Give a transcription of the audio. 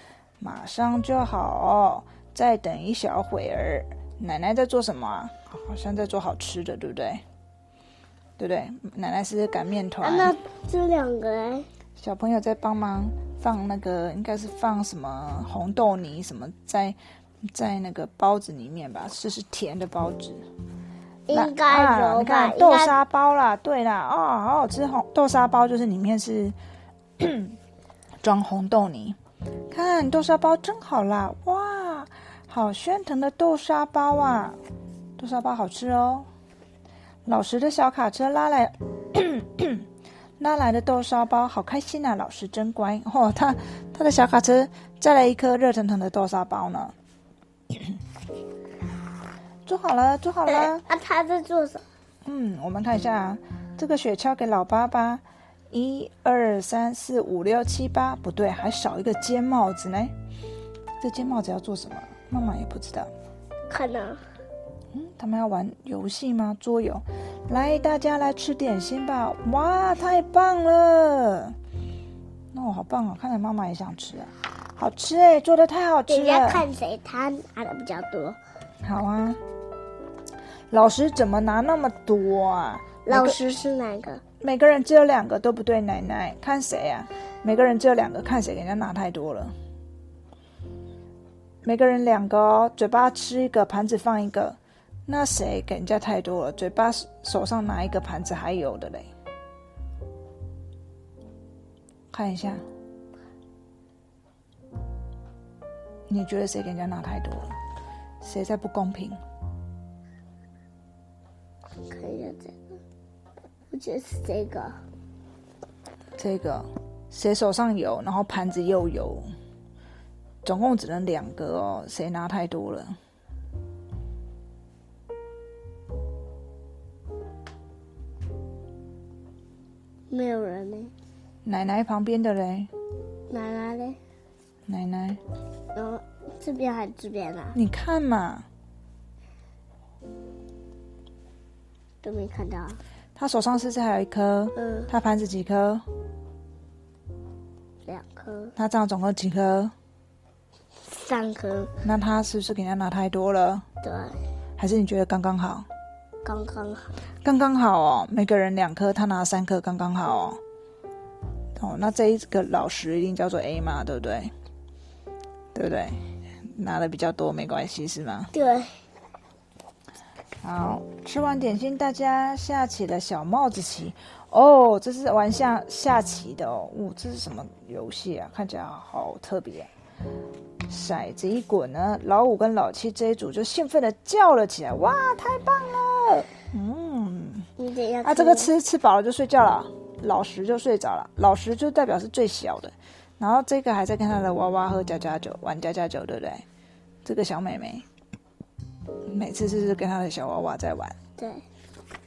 马上就好、哦，再等一小会儿。奶奶在做什么啊？好像在做好吃的，对不对？对不对？奶奶是擀面啊，团，那这两个人小朋友在帮忙放那个，应该是放什么红豆泥什么在在那个包子里面吧？是是甜的包子。应啊该有你吧？看应豆该沙包啦，对啦，哦，好好吃红豆沙包，就是里面是 装红豆泥。看豆沙包真好啦，哇，好喧腾的豆沙包啊！豆沙包好吃哦。老实的小卡车拉来 拉来的豆沙包，好开心啊！老实真乖哦，他他的小卡车再来一颗热腾腾的豆沙包呢。 做好了，做好了。啊，他在做什么？嗯，我们看一下啊这个雪橇给老爸爸，一二三四五六七八，不对，还少一个尖帽子呢。这尖帽子要做什么？妈妈也不知道。可能嗯，他们要玩游戏吗？桌游。来，大家来吃点心吧！哇，太棒了！哦，好棒哦！看来妈妈也想吃啊，好吃哎，做的太好吃人了。家看谁他拿的比较多。好啊，老师怎么拿那么多啊？每个老师是哪个？每个人只有两个，对不对？奶奶，看谁啊？每个人只有两个，看谁给人家拿太多了。每个人两个哦，嘴巴吃一个，盘子放一个。那谁给人家太多了？嘴巴手上拿一个盘子，还有的嘞。看一下，你觉得谁给人家拿太多了？谁在不公平？看一下这个，我觉得是这个。这个谁手上有，然后盘子又有，总共只能两个哦，谁拿太多了？没有人呢，奶奶旁边的嘞，奶奶呢？奶奶，然后这边还这边啊，你看嘛，都没看到啊。她手上是不是还有一颗？嗯，她盘子几颗？两颗、她这样总共几颗？三颗，那她是不是给人家拿太多了？对，还是你觉得刚刚好？刚刚好。刚刚好哦，每个人两颗，她拿三颗，刚刚好哦。哦，那这一个老师一定叫做 A 嘛，对不对？对不对？拿的比较多没关系是吗？对，啊好，吃完点心，大家下起了小帽子棋。哦，这是玩下下棋的哦。哦，这是什么游戏啊？看起来好特别、啊。骰子一滚呢，老五跟老七这一组就兴奋的叫了起来：“哇，太棒了！”嗯，你得要啊，这个吃吃饱了就睡觉了，老十就睡着了。老十就代表是最小的，然后这个还在跟他的娃娃喝家家酒，玩家家酒，对不对？这个小妹妹每次就是跟她的小娃娃在玩，对，